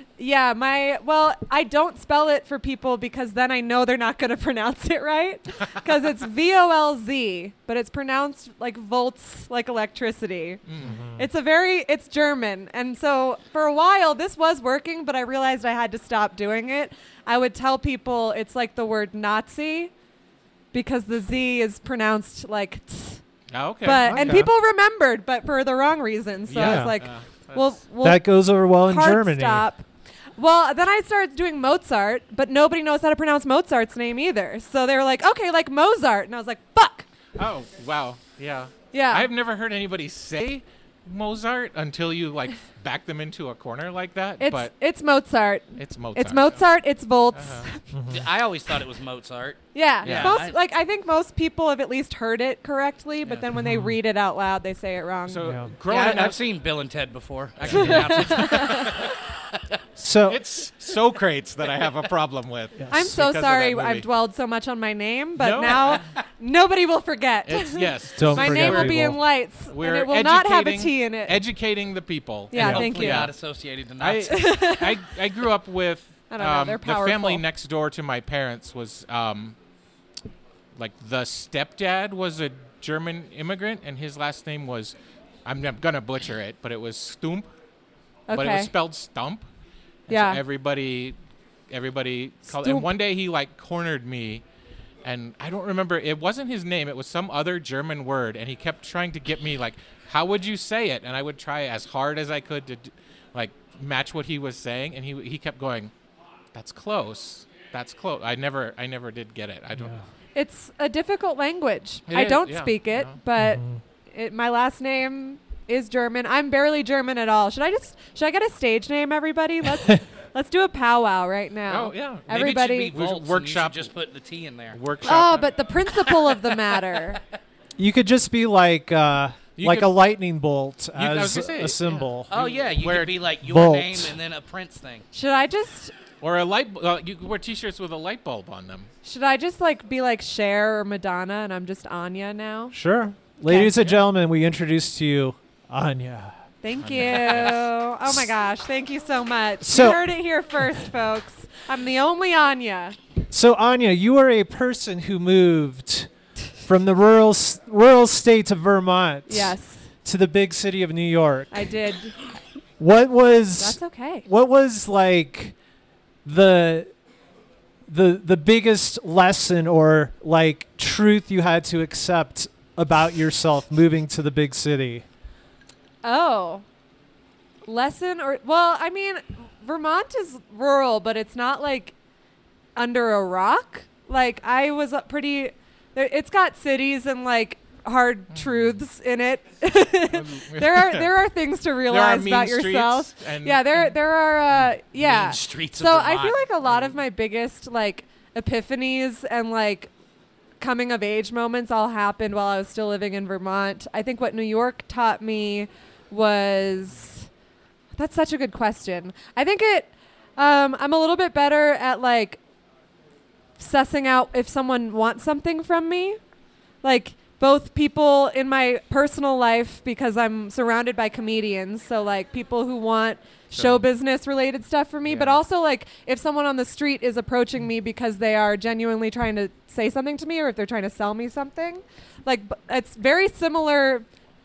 yeah. My well, I don't spell it for people because then I know they're not going to pronounce it right because it's V O L Z, but it's pronounced like volts, like electricity. Mm-hmm. It's a very it's German, and so for a while this was working, but I realized I had to stop doing it. I would tell people it's like the word Nazi because the Z is pronounced like. T- Oh, okay. but and Okay. people remembered, but for the wrong reasons. So I Yeah. was like, Yeah, Uh, well, that's- well, that goes over well in hard Germany. stop. Well, then I started doing Mozart, but nobody knows how to pronounce Mozart's name either. So they were like, okay, like Mozart, and I was like, fuck. oh wow. Yeah. Yeah. I've never heard anybody say Mozart until you like back them into a corner like that. It's but it's Mozart. it's Mozart. It's Mozart. It's Volts. Uh-huh. I always thought it was Mozart. Yeah. Yeah. Most I- like I think most people have at least heard it correctly, Yeah. but Mm-hmm. then when they read it out loud, they say it wrong. So Yeah. growing Yeah, I- up, I've seen Bill and Ted before. I can pronounce it. So it's Socrates that I have a problem with. I'm so because of that sorry movie. I've dwelled so much on my name, but No. now nobody will forget. It's yes. Don't My forget name will be people. in lights, We're and it will not have a educating- T in it. Educating the people. Yeah, Hopefully thank you. not associated to I, Nazi. I I grew up with I don't know, um, they're the family powerful. next door to my parents was um, like the stepdad was a German immigrant and his last name was I'm, I'm gonna butcher it but it was Stump okay. but it was spelled Stump And so yeah. everybody, everybody called. Stoop. And one day he like cornered me, and I don't remember. It wasn't his name. It was some other German word, and he kept trying to get me like, how would you say it? And I would try as hard as I could to, d- like, match what he was saying, and he he kept going, that's close. That's close. I never, I never did get it. I don't. it's a difficult language. It I is, don't yeah, speak it, yeah. but Mm-hmm. it, my last name is German. I'm barely German at all. Should I just should I get a stage name, everybody? Let's let's do a powwow right now. Oh, yeah. Maybe it should Everybody. We be should Volts and you should workshop- just put the T in there. Workshop. Oh, them. but the principle of the matter. you could just be like uh, You like could- a lightning bolt I was as gonna say, yeah. a symbol. Oh yeah, you Where- could be like your Volt. name and then a Prince thing. Should I just or a light. bu- Uh, you could wear T-shirts with a light bulb on them. should I just like be like Cher or Madonna and I'm just Anya now? Sure. Ladies and gentlemen, we introduce to you Anya. Thank you. Oh my gosh, thank you so much. So- you heard it here first, folks. I'm the only Anya. So Anya, you are a person who moved from the rural s- rural state of Vermont Yes, to the big city of New York. I did. What was That's okay. what was like the the the biggest lesson or like truth you had to accept about yourself moving to the big city? Oh. Lesson or well, I mean, Vermont is rural, but it's not like under a rock. Like I was a pretty there, it's got cities and like hard truths in it. there are there are things to realize mean about yourself. streets and- yeah, there there are uh yeah. Mean streets of so I feel Vermont. like a lot Mm. of my biggest like epiphanies and like coming of age moments all happened while I was still living in Vermont. I think what New York taught me was that's such a good question. I think it um, I'm a little bit better at like sussing out if someone wants something from me. Like both people in my personal life because I'm surrounded by comedians, so like people who want show business related stuff from me, but Yeah. also like if someone on the street is approaching me because they are genuinely trying to say something to me or if they're trying to sell me something. Like b- it's very similar